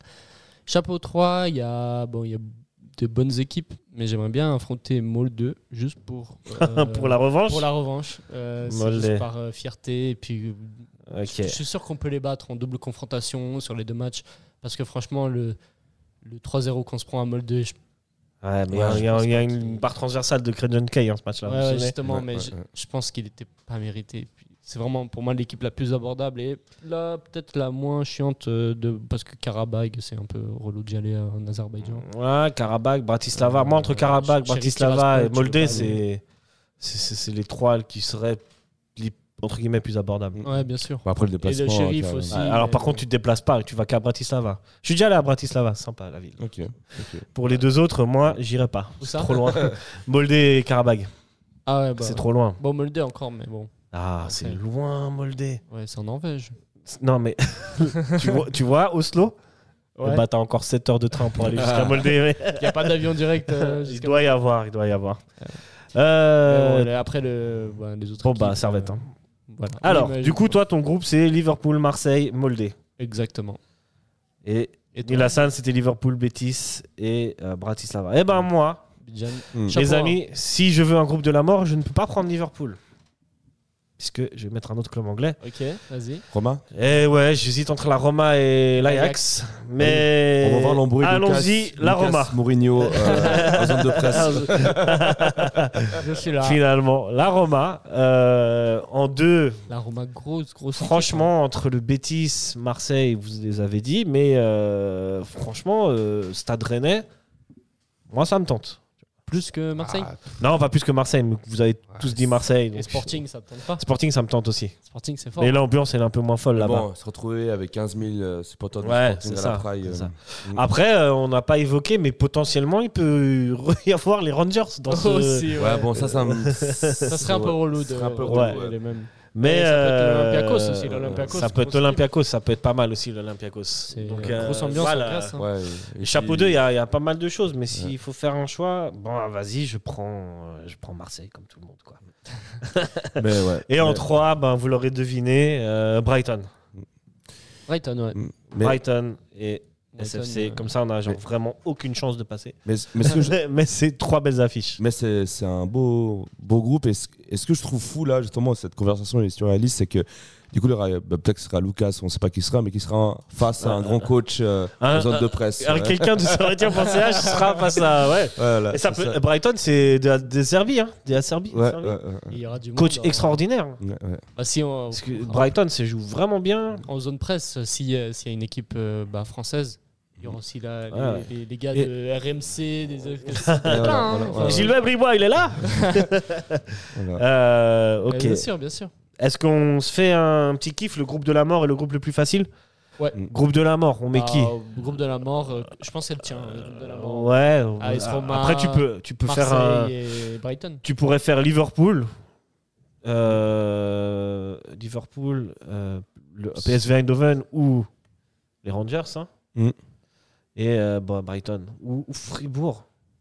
Chapeau 3, il y a bon, il y a de bonnes équipes, mais j'aimerais bien affronter Maul 2 juste pour euh, pour la revanche. pour la revanche. Euh, c'est Mollet. juste par euh, fierté et puis euh, Ok. Je suis sûr qu'on peut les battre en double confrontation sur les deux matchs. Parce que franchement, le, le 3-0 qu'on se prend à Molde, je- Ouais, mais il y Ouais, a- je il y, a- pense il y a pas qu'il- une part transversale de Credon Kay hein, ce match-là. vous Ouais, ouais, vous souvenez justement, Ouais, mais ouais, je, ouais. je pense qu'il n'était pas mérité. Et puis, C'est vraiment pour moi l'équipe la plus abordable et là peut-être la moins chiante euh, de parce que Karabakh c'est un peu relou d'y aller euh, en Azerbaïdjan. Ouais, Karabakh, Bratislava. Euh, Moi, entre Karabakh, Ch- Ch- Bratislava Cherif et Tiraspol, tu Moldé, peux pas c'est c'est- c'est- c'est les trois qui seraient les- entre guillemets plus abordables. Ouais euh, bien sûr. Bon, Après le déplacement. shérif tu vois, aussi. Ouais, Alors, par mais- contre, tu te déplaces pas, tu vas qu'à Bratislava. Je suis déjà allé à Bratislava, sympa la ville. Ok. ok. Pour les deux autres, moi, j'irai pas. Où C'est ça trop loin. Moldé et Karabakh, Ah ouais, bah, c'est trop loin. Bon Molde encore mais bon Ah, Ok. c'est loin, Moldé. ouais c'est en Norvège. Non, mais tu, vois, tu vois, Oslo Ouais. Bah, t'as encore 7 heures de train pour aller jusqu'à Moldé. mais- Il y a pas d'avion direct. euh, il jusqu'à- doit y avoir, il doit y avoir. Mais Euh, bon, après le bah, les autres. bon bah, équipes, Servette. euh, hein. voilà. Alors, Oui, mais- du coup, toi, ton groupe, c'est Liverpool, Marseille, Moldé. exactement. Et Et toi, Nilassan, c'était Liverpool, Betis et euh, Bratislava. Eh ben moi, Bidjan Hmm. Chapeau hein. les un. amis, si je veux un groupe de la mort, je ne peux pas prendre Liverpool. puisque je vais mettre un autre club anglais. Ok, vas-y. Romain Et ouais, j'hésite entre la Roma et l'Ajax, mais On va voir l'embrouille. allons-y, Lucas- la Lucas Roma. Mourinho, euh, en zone de Ah, Ah, presse. Je suis là. Finalement, la Roma euh, en deux. La Roma, grosse, grosse. équipe, Franchement, entre le Betis, Marseille, vous les avez dit, mais euh, franchement, euh, Stade Rennais, moi ça me tente. hein. Plus que Marseille. Ah, Non, pas plus que Marseille, mais vous avez tous dit Marseille. Et donc- Sporting, ça te tente pas Sporting, ça me tente aussi. Sporting, c'est fort. Mais l'ambiance, elle est un peu moins folle là-bas. Bon, se retrouver avec 15 000 euh, supporters du Ouais, Sporting c'est à ça, la Praille. c'est euh, ça. mm. Après, euh, on n'a pas évoqué, mais potentiellement, il peut y avoir les Rangers dans Oh, ce. aussi, ouais. euh, Ouais, bon, ça, ça, me- Ça serait un peu relou de. serait un peu de- relou, de- ouais. les mêmes. Mais Et ça peut être euh, l'Olympiakos aussi, l'Olympiakos, Ça peut être grosse l'Olympiakos, ça peut être pas mal aussi l'Olympiakos. C'est Donc, une euh, grosse ambiance voilà. en classe. hein. Ouais, et Et Chapeau puis- 2, il y, a il y a pas mal de choses, mais s'il faut faire un choix, bon, ah, vas-y, je prends, euh, je prends Marseille comme tout le monde. Quoi. Mais ouais. Et en Mais- 3, ben, vous l'aurez deviné, euh, Brighton. Brighton, ouais. Mais, Brighton et Brighton, SFC. euh, Comme ça, on a genre, mais- vraiment aucune chance de passer. mais, mais ce que je- mais c'est trois belles affiches. mais c'est c'est un beau, beau groupe. Et ce, et ce que je trouve fou, là, justement, cette conversation est surréaliste, c'est que du coup, il y aura- bah, peut-être que ce sera Lucas, on ne sait pas qui sera, mais qui sera face à un grand coach euh, Un- en zone de un- presse. Alors, Ouais. quelqu'un de Sorrentino pour CH sera face à. Ouais. Voilà, Et ça c'est peut- Brighton, c'est de la, des Serbies. Hein. De la Serbie. Ouais, Serbie. ouais, ouais, Il y aura du monde, Coach hein. extraordinaire. ouais, ouais. Bah, si on- Parce que Brighton, se joue vraiment bien. En zone presse, euh, s'il y, a- s'il y a une équipe euh, bah, française, il y aura aussi la- les- Ouais. les, les gars Et- de RMC, des Ah, voilà, plein, voilà, hein. voilà, Gilbert Bribois, il est là voilà. Euh, Euh, Ok. Bien sûr, bien sûr. Est-ce qu'on se fait un petit kiff, le groupe de la mort et le groupe le plus facile Ouais. Groupe de la mort, on met Ah, qui au Groupe de la mort, euh, je pense qu'elle tient. Le groupe de la mort. Ouais. AS ah, Roma, Après, tu peux, tu peux faire un. Marseille et Brighton. Tu pourrais faire Liverpool. euh, Liverpool, euh, le PSV Eindhoven ou les Rangers. hein. Mm. Et euh, bah, Brighton. Ou, ou Fribourg.